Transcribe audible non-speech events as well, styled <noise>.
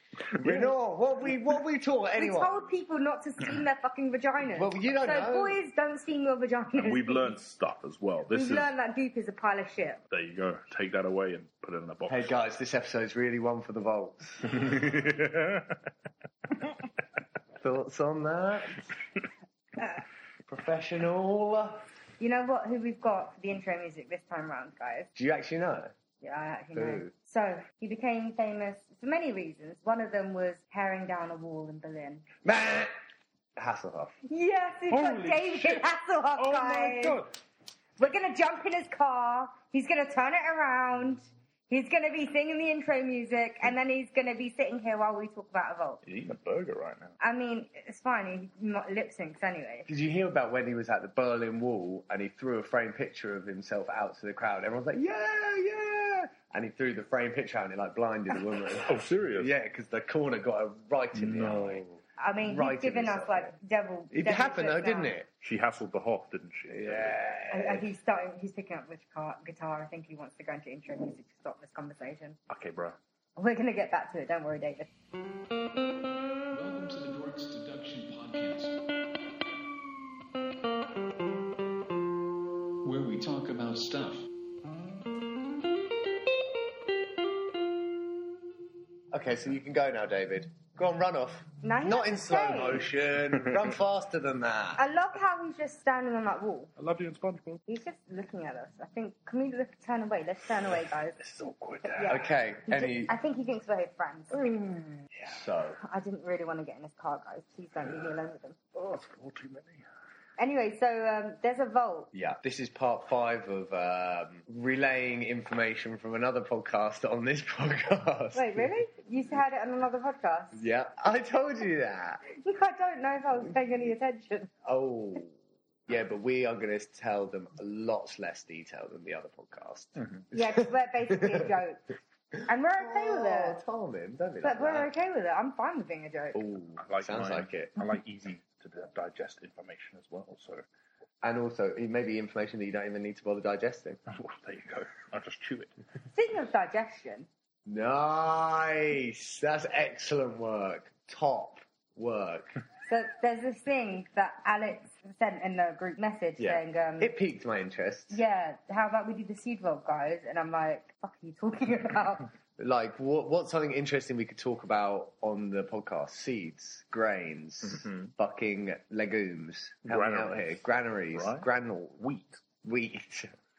You know what we what we taught anyone. We told people not to steam their fucking vaginas. Well, you don't so know. boys, don't steam your vaginas. And we've learned stuff as well. This We've is learned that goop is a pile of shit. there you go. Take that away and put it in a box. Hey <laughs> guys, this episode's really one for the vaults. <laughs> Thoughts on <laughs> that? Professional? You know what? Who we've got for the intro music this time round, guys? Do you actually know? Yeah, I actually know. Who? So he became famous for many reasons. One of them was tearing down a wall in Berlin. Bah! Hasselhoff. Yes, it's got Holy David shit. Hasselhoff, oh my guys. god! We're gonna jump in his car. He's gonna turn it around. He's gonna be singing the intro music, and then he's gonna be sitting here while we talk about Evolve. You're eating a burger right <laughs> now. I mean, it's fine. He lip syncs anyway. Did you hear about when he was at the Berlin Wall and he threw a framed picture of himself out to the crowd? Everyone's like, yeah, yeah. And he threw the framed picture out and it like blinded the <laughs> woman. Oh, serious? yeah, because the corner got her right in the No. eye. I mean, Right he's given in us himself. like devil. It devil happened though, fits didn't now. it? She hassled the Hoff, didn't she? And, Yeah. and he's starting. He's picking up with guitar, guitar. I think he wants to go into intro music to stop this conversation. Okay, bro. We're gonna get back to it. Don't worry, David. Welcome to the Dorks Deduction Podcast, where we talk about stuff. Okay, so you can go now, David. Go on, run off. No, he Not has in to slow stay. motion. <laughs> run faster than that. I love how he's just standing on that wall. I love you in SpongeBob. He's just looking at us. I think. Can we look, turn away? Let's turn away, guys. This is awkward. Yeah. Okay, He any. just- I think he thinks we're his friends. So. I didn't really want to get in his car, guys. Please don't leave me alone with him. Oh, it's all too many. Anyway, so um, there's a vault. Yeah, this is part five of um, relaying information from another podcast on this <laughs> podcast. Wait, really? You had it on another podcast? <laughs> Yeah, I told you that. I don't know if I was paying any attention. Oh, yeah, but we are going to tell them lots less detail than the other podcast. Yeah, because we're basically a joke. And we're Mm-hmm. okay with Oh, it. Tom, him, don't be like But we're that. okay with it. I'm fine with being a joke. Ooh, I like sounds mine. like it. I like easy to di- digest information as well. So <laughs> oh, And also, it may be information that you don't even need to bother digesting. well, there you go. I'll just chew it. Speaking of digestion, Nice. That's excellent work. Top work. so there's this thing that Alex sent in the group message Yeah. saying, um, It piqued my interest. yeah, how about we do the seed vault, guys? And I'm like, fuck are you talking <laughs> about? like what what's something interesting we could talk about on the podcast seeds grains fucking legumes help me out Granaries. here granaries Right. granule Wheat. wheat